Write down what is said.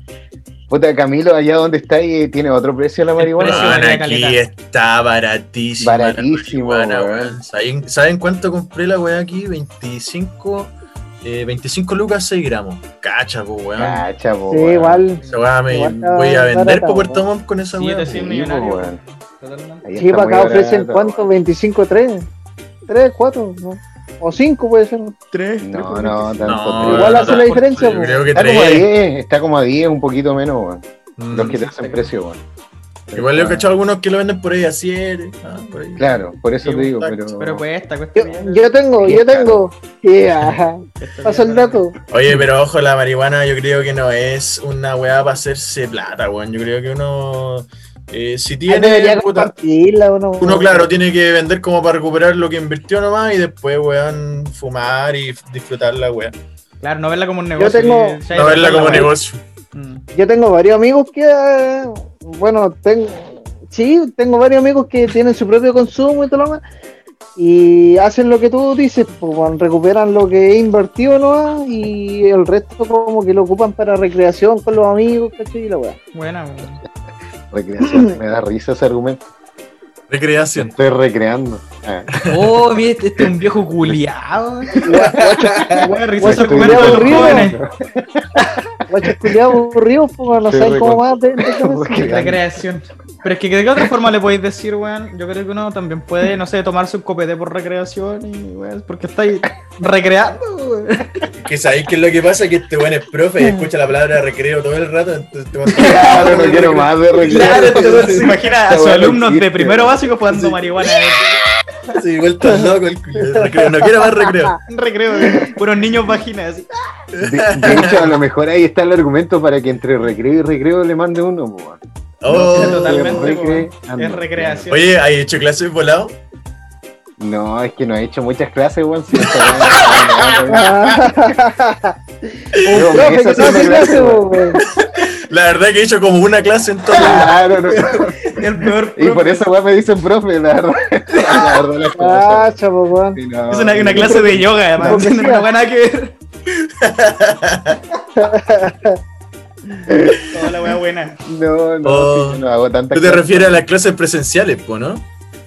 Puta, Camilo, allá donde está, eh, tiene otro precio la marihuana. precio. Weón, varía aquí caleta. está baratísima. Baratísimo, la marihuana, weón. weón. ¿Saben, saben cuánto compré la weá aquí? 25, eh, 25 lucas 6 gramos. Cacha, po, weón. Cacha, po, Sí, weón. igual. Esa weá me Igual está voy a vender barata, por Puerto weón. Montt con esa Sí, weá. pues. te po. soy sí, millonario. po, weón. Totalmente. Ahí Sí, está para muy acá ofrecen barato, cuánto, eh, weón. 25, 3. 3, 4, ¿no? O 5 puede ser. No, no, tanto. No, pero Igual no, hace no, la no, diferencia, Yo po. creo que Está como a tres. 10, está como a 10, un poquito menos, weón. Mm. Los que te hacen precio, weón. Ah, Igual yo he cachado algunos que lo venden por ahí a 7. ah, por ahí. Claro, por eso te digo, pero. Pero pues, cuesta, cuesta. Yo, bien. yo tengo, Sí, yo es caro. tengo. Yeah, ajá. Cuesta Pasa el bien, dato. Oye, pero ojo, la marihuana yo creo que no es una weá para hacerse plata, weón. Yo creo que uno. eh, si Ahí debería tiene. puta, compartirla uno. uno, claro, tiene que vender como para recuperar lo que invirtió nomás y después, weón, fumar y f- disfrutar la weá. Claro, no verla como un negocio. tengo- que ya No verla es como la weá. negocio. Mm. Yo tengo varios amigos que, eh, bueno, tengo, sí, tengo varios amigos que tienen su propio consumo y todo lo más, y hacen lo que tú dices, pues, weón, recuperan lo que he invertido no y el resto como que lo ocupan para recreación con los amigos, ¿cachai? Y la weá. Buena, weón. Recreación. Me da risa ese argumento. Recreación. Estoy recreando. Ah. Oh, mira, este, este es un viejo culiado. Weón, risa Guacho, ese argumento de culiao los horrible. jóvenes. Guachos culiados aburridos, pues, weón, no Estoy saben cómo recon- más de, de- de- Recreando. Recreación. Pero es que de qué otra forma le podéis decir, weón. Yo creo que uno también puede, no sé, tomarse un copete por recreación y, weón, porque estáis recreando, weón. Que sabéis que es lo que pasa, que este weón es profe y escucha la palabra recreo todo el rato. Entonces, este te Claro, no quiero más de Claro, recreo. este weón se imagina a Esta sus weá no alumnos de existe, primero weón. básico jugando marihuana. Sí, vuelto loco el culo. Recreo, no quiero más recreo. Un recreo de puros niños vaginas. así. De, de hecho, a lo mejor ahí está el argumento para que entre recreo y recreo le mande uno. po, weón. Oh. No, Totalmente, estoy weón. recreando. Es recreación. Oye, ¿hay hecho clases volado? No, es que no he hecho muchas clases, weón. si esta weá no- no, no, no. Un No, profe esa que es no hace una clase, clase, pues, weón. La verdad que he hecho como una clase en todo. Claro, no. El peor. Y por profe. eso weón, me dicen profe, la verdad. La verdad, las cosas. Cacha, pues, weón. Sí, no. Es una, una clase de yoga, además. Porque No, sí. van a que ver. Toda la wea buena. No, no, Oh. sí, yo no hago tantas Tú te clases. refieres a las clases presenciales, po, ¿no?